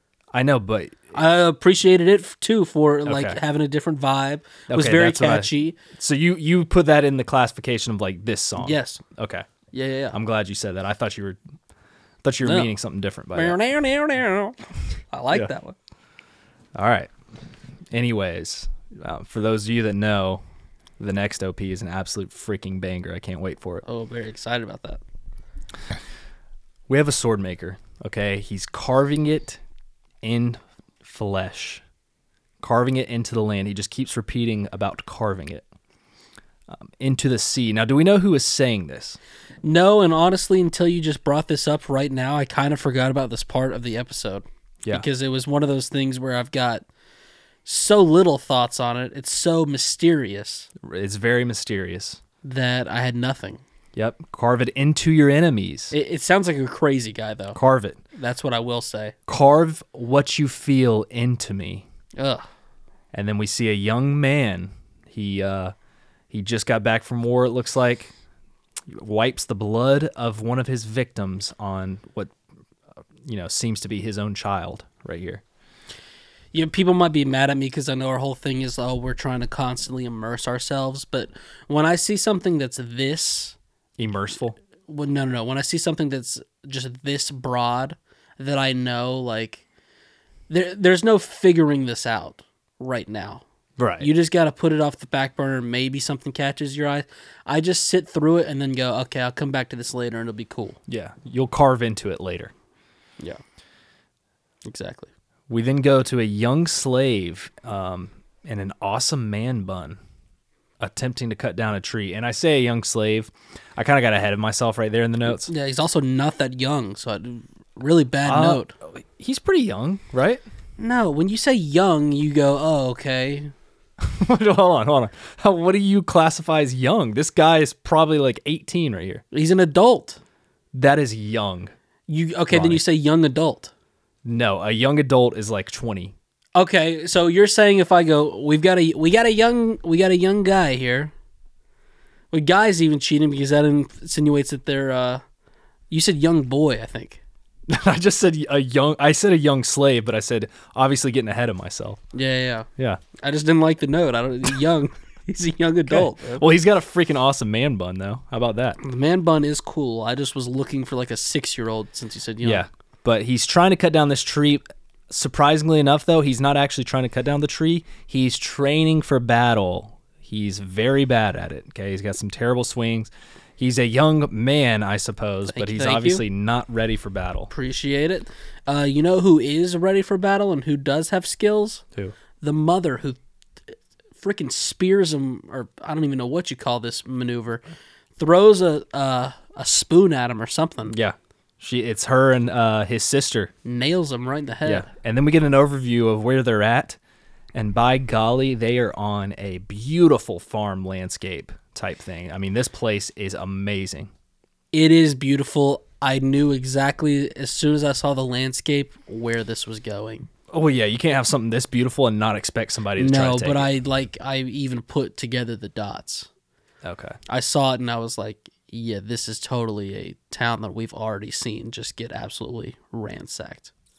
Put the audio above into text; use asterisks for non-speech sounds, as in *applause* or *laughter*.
I know, but I appreciated it f- too for like Okay. having a different vibe. It was Okay, very that's what I- catchy. so you you put that in the classification of like this song. Yes. Okay. Yeah, yeah, yeah. I'm glad you said that. I thought you were thought you were No. meaning something different by that. I like Yeah. that one. All right. Anyways, uh, for those of you that know, the next OP is an absolute freaking banger. I can't wait for it. Oh, very excited about that. We have a sword maker, okay? He's carving it in flesh, carving it into the land. He just keeps repeating about carving it um, into the sea. Now, do we know who is saying this? No, and honestly, until you just brought this up right now, I kind of forgot about this part of the episode. Yeah. Because it was one of those things where I've got so little thoughts on it. It's so mysterious It's very mysterious. that I had nothing. Yep. Carve it into your enemies. It, it sounds like a crazy guy, though. Carve it. That's what I will say. Carve what you feel into me. Ugh. and then we see a young man. He uh, he just got back from war. It looks like wipes the blood of one of his victims on what uh, you know seems to be his own child right here. You know, people might be mad at me because I know our whole thing is, oh, we're trying to constantly immerse ourselves. But when I see something that's this, Immerseful. well, no, no, no. When I see something that's just this broad, that I know, like, there, there's no figuring this out right now. Right. You just got to put it off the back burner. Maybe something catches your eye. I just sit through it and then go, okay, I'll come back to this later and it'll be cool. yeah. You'll carve into it later. Yeah. Exactly. We then go to a young slave um, and an awesome man bun attempting to cut down a tree. And I say a young slave. I kind of got ahead of myself right there in the notes. Yeah, he's also not that young, so I, really bad Uh, note. He's pretty young, right? No, when you say young, you go, oh, okay. *laughs* hold on, hold on. How, what do you classify as young? This guy is probably like 18 right here. He's an adult. That is young. You okay? Then Ronnie. you say young adult. No, a young adult is like 20. Okay, so you're saying if I go, we've got a we got a young we got a young guy here. Well, guys even cheating because that insinuates that they're. uh You said young boy, I think. *laughs* I just said a young. I said a young slave, but I said obviously getting ahead of myself. Yeah, yeah, yeah. Yeah. I just didn't like the note. I don't *laughs* young. *laughs* He's a young adult. Well, he's got a freaking awesome man bun though. How about that? The man bun is cool. I just was looking for like a six year old since you said young. Yeah. But he's trying to cut down this tree. Surprisingly enough, though, he's not actually trying to cut down the tree. He's training for battle. He's very bad at it. Okay. He's got some terrible swings. He's a young man, I suppose, but he's thank you. obviously not ready for battle. Appreciate it. Uh, you know who is ready for battle and who does have skills? Who? The mother who freaking spears him, or I don't even know what you call this maneuver, throws a uh, a spoon at him or something, Yeah. She. It's her and uh, his sister. nails him right in the head. Yeah. And then we get an overview of where they're at. And by golly, they are on a beautiful farm landscape type thing. I mean, this place is amazing. It is beautiful. I knew exactly as soon as I saw the landscape where this was going. Oh yeah, you can't have something this beautiful and not expect somebody to try No, to take but it. I like I even put together the dots. okay. I saw it and I was like, yeah, this is totally a town that we've already seen just get absolutely ransacked.